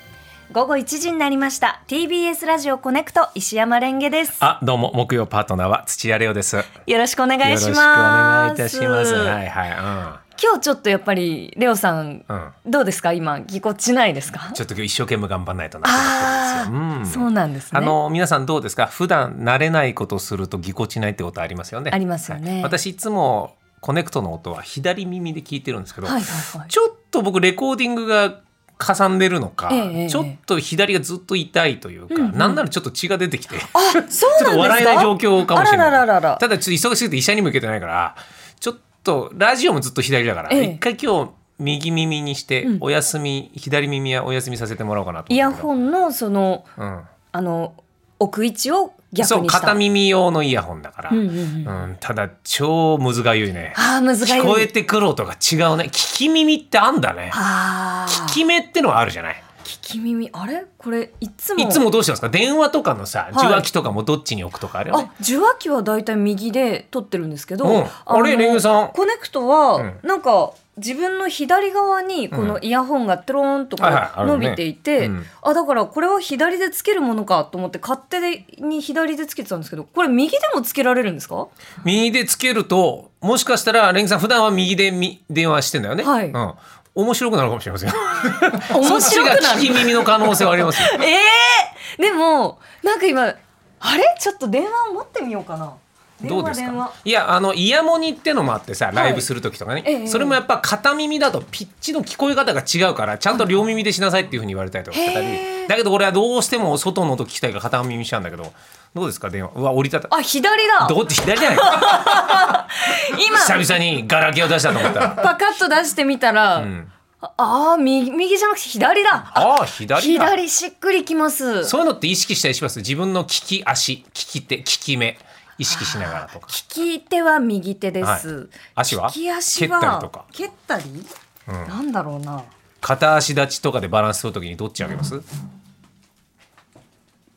午後1時になりました TBS ラジオコネクト石山レンゲですあ、どうも木曜パートナーは土屋レオです。よよろしくお願ろいししくお願まいいすたします。はいは今日ちょっとやっぱりレオさんい、うん、うん、どうですか今ぎこちないですかちょっと今日一生懸命頑張らないとなとああ、思ってるんですよ。そううん。なんですねあの皆さんどうですか普段慣れないことするとぎこちないってことありますよねありますよねはい私いつもコネクトの音は左耳で聞いてるんですけど、はいはいはいちょっと僕レコーディングがかさんでるのか、ええええちょっと左がずっと痛いというか、うんうんなんならちょっと血が出てきてあ、 そうなんですかちょっと笑えない状況かもしれないあららららただちょっと忙しくて医者にも行けてないからちょっとラジオもずっと左だから、ええ一回今日右耳にしてうんお休み、左耳はお休みさせてもらおうかなとイヤン、ホンのそのうあの置く位置をん、逆そうにした片耳用のイヤホンだから、ううんんうんうんあただ超むずがゆいねあ難しい聞こえてくる音が違うね聞き耳ってあんだねああ聞き目ってのはあるじゃない聞き耳あれこれいつもいつもどうしてますか電話とかのさい受話器とかもどっちに置くとかあるよねあ受話器はだいたい右で取ってるんですけど、うんあれのレンゲさんコネクトは、うんなんか自分の左側にこのイヤホンがトローンとはいはいかある伸ねびていて、うんあだからこれは左でつけるものかと思って勝手に左でつけてたんですけどこれ右でもつけられるんですか右でつけるともしかしたらレンゲさん普段は右でみ電話してんだよね、はいうん、面白くなるかもしれませんよ面白く そなっちが聞きる 耳の可能性はありますよえー、でもなんか今あれちょっと電話を持ってみようかな 電どう話です電話かいやあのイヤモニってのもあってさライブする時とかね、ええそれもやっぱ片耳だとピッチの聞こえ方が違うからちゃんと両耳でしなさいっていうふうに言われたりとかしてたりへえだけど俺はどうしても外の音聞きたいから片耳にしちゃうんだけどどうですか電話うわ折りたたあ左だどうって 左じゃないか今久々にガラケーを出したと思ったら、パカッと出してみたら、うん、ああー右右じゃなくて左だああ左だ左しっくりきますそういうのって意識したりします自分の利き足利き手利き目意識しながらとか、利き手は右手です、はい足は利き足蹴ったはりとか蹴ったりうんなんだろうな片足立ちとかでバランス取るときにどっち上げます？